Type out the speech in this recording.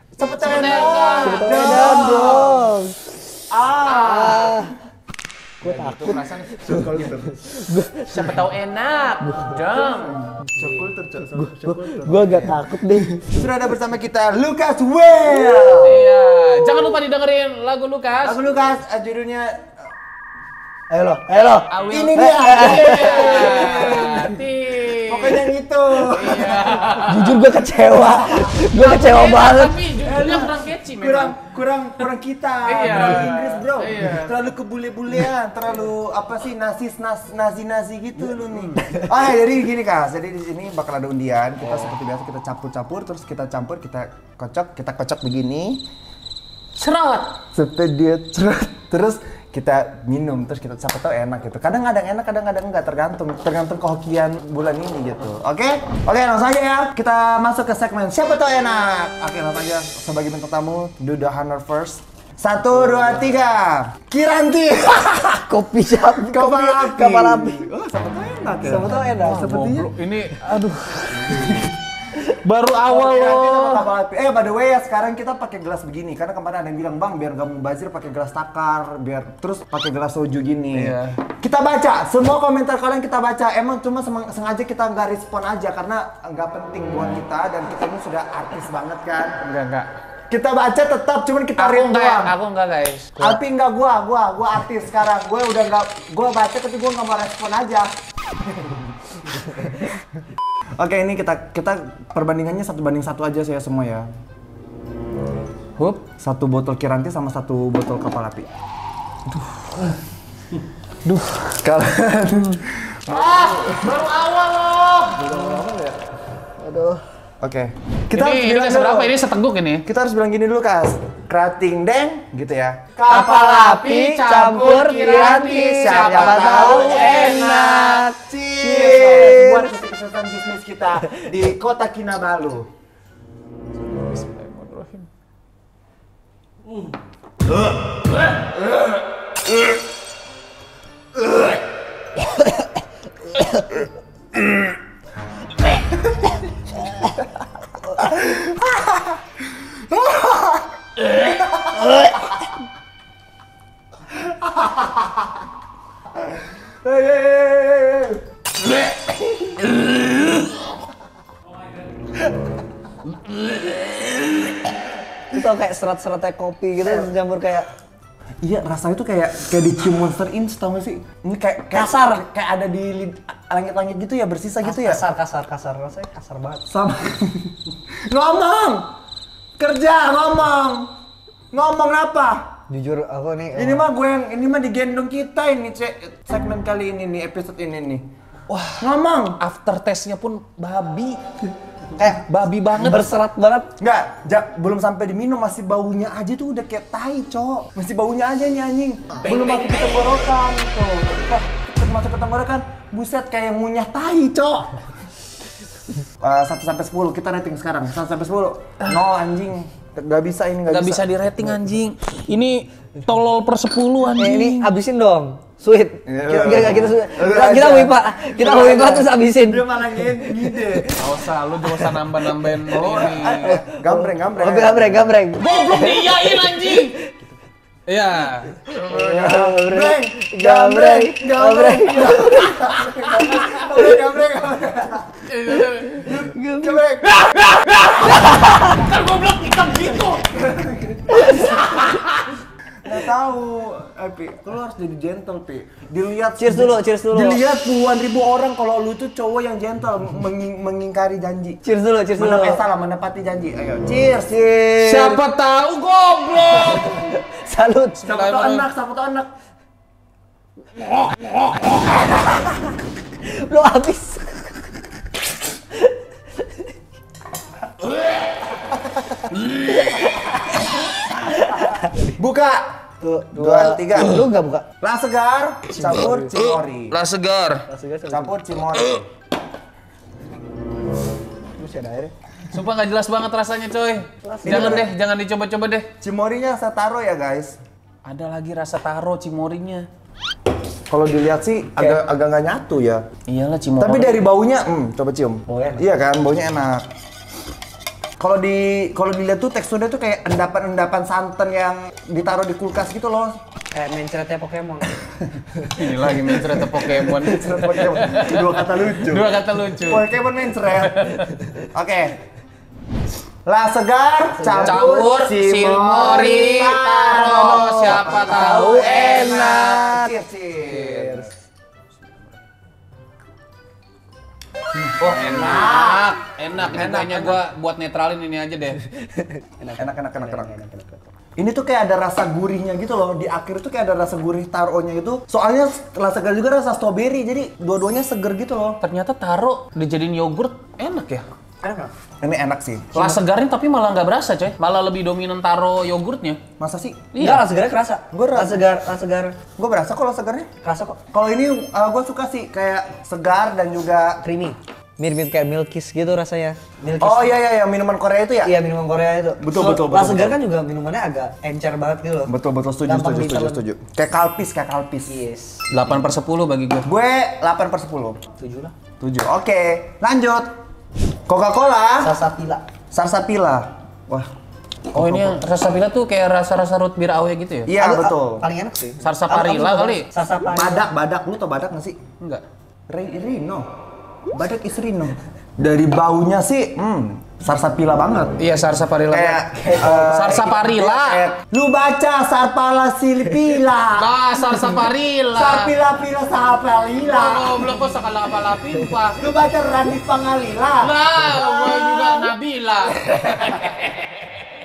Cepet enak Dan dong. Ah. Gue takut. Siapa tahu enak. Dong. Gue agak takut deh. Sudah ada bersama kita Lucas Well. Iya. Jangan lupa didengerin lagu Lukas. Aku Lucas, eh, judulnya Ayo lo, ayo lo. Ini dia. Iya. Pokoknya yang itu. Iya. Jujur gue kecewa. Gue kecewa banget. Tapi judulnya kurang catchy kurang memang. kurang kurang kita Iya. Bahasa Inggris bro Iya. terlalu kebule-bulean terlalu apa sih nasis nas nazi nazi gitu lu nih ah jadi gini kak jadi di sini bakal ada undian kita seperti biasa kita campur-campur terus kita campur kita kocok kita kocok begini Serot. sampai dia cerut terus kita minum terus kita siapa tahu enak gitu. Kadang ada yang enak kadang ada yang enggak tergantung tergantung kehokian bulan ini gitu. Oke? Oke langsung aja ya. Kita masuk ke segmen siapa tahu enak. Oke langsung aja. Sebagai bintang tamu. Do the honor first. Satu dua tiga. Kiranti. Kopi siap. kapal api Kapal api. oh siapa tahu enak ya. Siapa tahu enak. sepertinya. Ini aduh. Baru awal loh. Eh by the way ya sekarang kita pakai gelas begini karena kemarin ada yang bilang bang biar gak mubazir pakai gelas takar biar terus pakai gelas soju gini. Iya. Kita baca semua komentar kalian kita baca. Emang cuma sengaja kita nggak respon aja karena nggak penting buat kita dan kita ini sudah artis banget kan. Enggak, enggak. Kita baca tetap cuman kita Aku enggak, doang. aku enggak guys. Alpi enggak gua, gua, gua artis sekarang. Gua udah enggak, gua baca tapi gua nggak mau respon aja. Oke ini kita kita perbandingannya satu banding satu aja sih ya semua ya. Hup. Satu botol kiranti sama satu botol kapal api. Duh. Duh. Kalian. Baru awal loh. Aduh. Oke. Kita ini, ini bilang kasih berapa? dulu. Ini seteguk ini. Kita harus bilang gini dulu, Kas. Krating deng, gitu ya. Kapal api campur kiranti. Siapa tahu enak. Cheers. Kesuksesan bisnis kita di kota Kinabalu. Hey, Serat-seratnya kopi gitu campur kayak Iya, rasanya tuh kayak kayak dicium Monster Inch tau gak sih? Ini kayak, kayak Kasar. kayak ada di langit-langit gitu ya, bersisa gitu ya. kasar kasar kasar rasanya kasar banget. Sama. ngomong. Kerja, ngomong. Ngomong apa? Jujur aku nih Ini mah gue yang ini mah digendong kita ini cek segmen kali ini nih episode ini nih. Wah, ngomong. After testnya pun babi. kayak Babi banget. berserat banget. Enggak, ja- belum sampai diminum masih baunya aja tuh udah kayak tai, Cok. Masih baunya aja nih anjing. belum masuk ke tenggorokan tuh. Pas kita masuk ke tenggorokan, buset kayak ngunyah tai, Cok. Eh, 1 sampai 10 kita rating sekarang. 1 sampai 10. Nol anjing. Gak bisa ini gak, Gak bisa di rating anjing. Ini tolol per 10 Eh, anjing. ini abisin dong. Sweet. Iya, Kita iya. kita kita kita, kita aja. wipa. Kita wipa terus abisin. Dia malah ngide. Gak usah, lu gak usah nambah-nambahin ini. Gambreng, gambreng. Gambreng gambreng gambreng. Goblok diiyain anjing. Iya. Gambreng, Gambreng, gambreng. Gambreng, gambreng, gambreng. Gambreng. Kan goblok hitam gitu. Nggak tahu, eh, Pi. Lu harus jadi gentle, Pi. Dilihat Cheers dulu, cheers dulu. Dilihat puluhan ribu orang kalau lu tuh cowok yang gentle, menging- mengingkari janji. Cheers dulu, cheers dulu. Menep- eh, salah, menepati janji. Ayo, cheers, cheers. Siapa tahu goblok. Salut. Siapa tuh anak, siapa tuh anak. Lu habis. Buka. Satu, Dua, tiga. Lu nggak buka? La segar campur cimori. Lah segar. Campur cimori. Masih ada airnya. Sumpah nggak jelas banget rasanya coy. Jangan deh, jangan dicoba-coba deh. Cimorinya saya taruh ya guys. Ada lagi rasa taro cimorinya. Kalau dilihat sih agak agak nggak nyatu ya. Iyalah cimori. Tapi dari baunya, hmm, coba cium. Baunya enak. Iya kan, baunya enak. Kalau di kalau dilihat tuh teksturnya tuh kayak endapan-endapan santan yang ditaruh di kulkas gitu loh. Kayak mencretnya Pokemon. ini lagi mencret Pokemon. Dua kata lucu. Dua kata lucu. Pokemon mencret. Oke. La segar campur, Campur cimori taro siapa tahu enak. Cheers, cheers. Oh enak, enak. Ini kayaknya gua buat netralin ini aja deh. Enak, enak, enak, enak, enak. Ini tuh kayak ada rasa gurihnya gitu loh. Di akhir tuh kayak ada rasa gurih taronya itu. Soalnya la segar juga rasa strawberry. Jadi dua-duanya seger gitu loh. Ternyata taro dijadiin yogurt enak ya. Enak nggak? Ini enak sih. Lah segarnya tapi malah nggak berasa coy. Malah lebih dominan taro yogurtnya. Masa sih? Enggak, lah segarnya kerasa. Gua Lah rasa- segar, lah segar. Gue berasa kalau segarnya. Kerasa kok. Kalau ini gue suka sih kayak segar dan juga Creamy. Mirip-mirip kayak milk kiss gitu rasanya. Milk kiss. Oh iya iya yang minuman Korea itu ya? Iya minuman Korea itu. Betul, So, betul, betul, segar kan juga minumannya agak encer banget gitu loh. Betul betul setuju Gampang setuju setuju setuju. Kayak kalpis kayak kalpis. Yes. 8 per 10 bagi gue. Gue 8 per 10. Tujuh lah. 7. Oke, lanjut. Coca-Cola, Salsapila. Sarsapila. Wah. Oh ini yang rasa pila tuh kayak rasa-rasa root beer awe gitu ya? Iya betul. Paling enak sih. Aku kali? suka Sarsaparilla. Badak, badak. Lu tau badak gak sih? Enggak. Re- Rino. Badak is Rino. Dari baunya sih, hmm, sarsapila banget. Iya sarsaparilla. Kayak, Kayak eh, sarsaparilla. kayak, lu baca sarpala silpila. Ah, sarsaparilla. Sarpila pila sarpalila. Oh, belum kok sakala apa pimpa. Lu baca Randi Pangalila. Lah, gua juga Nabila.